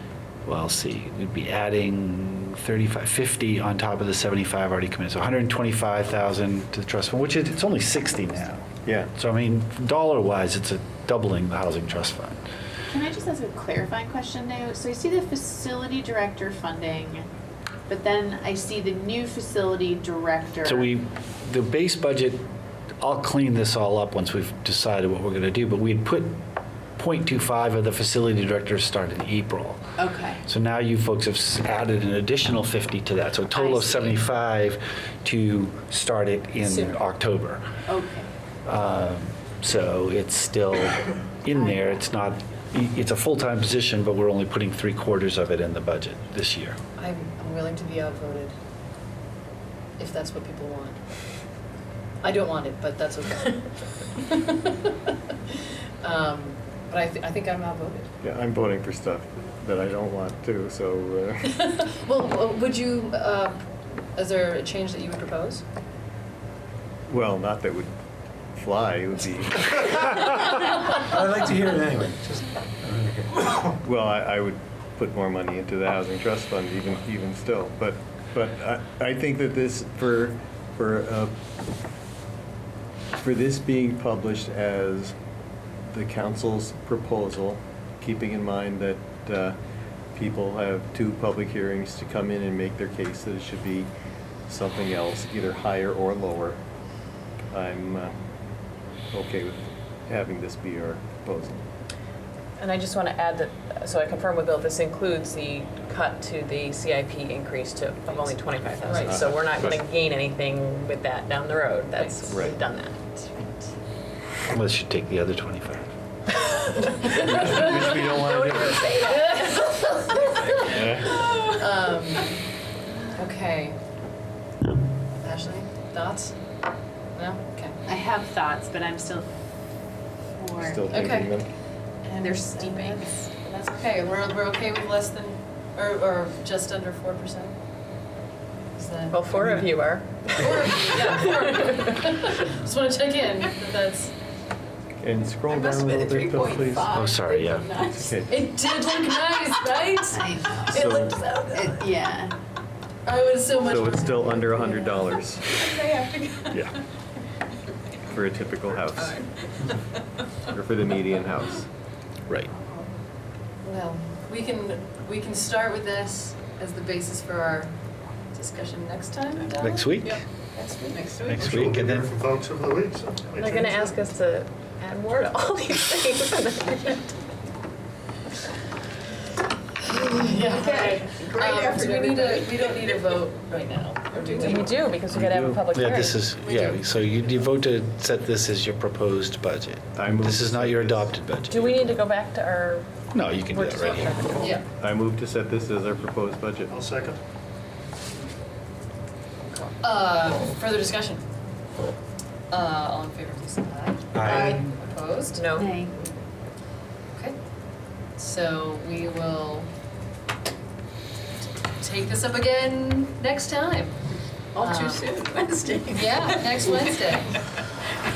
well, let's see, we'd be adding 35, 50 on top of the 75 already committed. So 125,000 to the trust fund, which is, it's only 60 now. Yeah. So I mean, dollar-wise, it's a doubling the housing trust fund. Can I just ask a clarifying question now? So I see the facility director funding, but then I see the new facility director. So we, the base budget, I'll clean this all up once we've decided what we're gonna do, but we had put .25 of the facility director's start in April. Okay, So now you folks have s- added an additional 50 to that, so a total of I see. 75 to start it in Soon. October. okay. Um, So it's still in there, it's not, i- it's a full-time position, but we're only putting three quarters of it in the budget this year. I'm, I'm willing to be outvoted, if that's what people want. I don't want it, but that's okay. Um, But I, thi- I think I'm outvoted. Yeah, I'm voting for stuff that I don't want to, so, uh, Well, w- would you, uh, is there a change that you would propose? well, not that would fly, it would be, I'd like to hear it anyway, just, well, I, I would put more money into the housing trust fund even, even still. But, but I, I think that this, for, for, uh, for this being published as the council's proposal, keeping in mind that uh, people have two public hearings to come in and make their case that it should be something else, either higher or lower, I'm uh, okay with having this be our proposal. And I just want to add that, so I confirm with Bill, this includes the cut to the CIP increase to, of only 25,000. Right. So we're not going to gain anything with that down the road. That's, Right. we've done that. Unless you take the other 25. Which we don't want to do. Okay. Ashley, thoughts? No? Okay. I have thoughts, but I'm still for. Still Okay. thinking them. And They're and steeping. That's that's okay, we're, we're okay with less than, or, or just under four percent? Is that? Well, four of you are. Four of you, yeah, four of you. Just wanna check in, that that's, And scroll I down must a have been little at bit, Bill, please. 3.5. Oh, sorry, yeah. Nuts. Okay. it did look nice, right? It So- looked so good. It- Yeah. I was so much. So it's more- still under a hundred dollars. Yeah. For a typical house. Or for the median house. Right. Well, we can, we can start with this as the basis for our discussion next time, Donna? Next week? Yep, next week. Next week. Next we'll week, be and there then from folks over the week, so. They're going to ask us to add more to all these things. Yeah, all right. Great Um, effort, do we need a, we don't need a vote right now, or do we? We do, because we got to have a public Yeah, hearing. this is, yeah, so you you vote to set this as your proposed budget. I move This is to not set your this. adopted budget. Do we need to go back to our? No, you can do that right here. Yeah. I move to set this as our proposed budget. I'll second. Uh, further discussion? Uh, all in favor, please say aye. Aye. Opposed? No. Okay. So we will t- take this up again next time. All too Um, soon, Wednesday. Yeah, next Wednesday.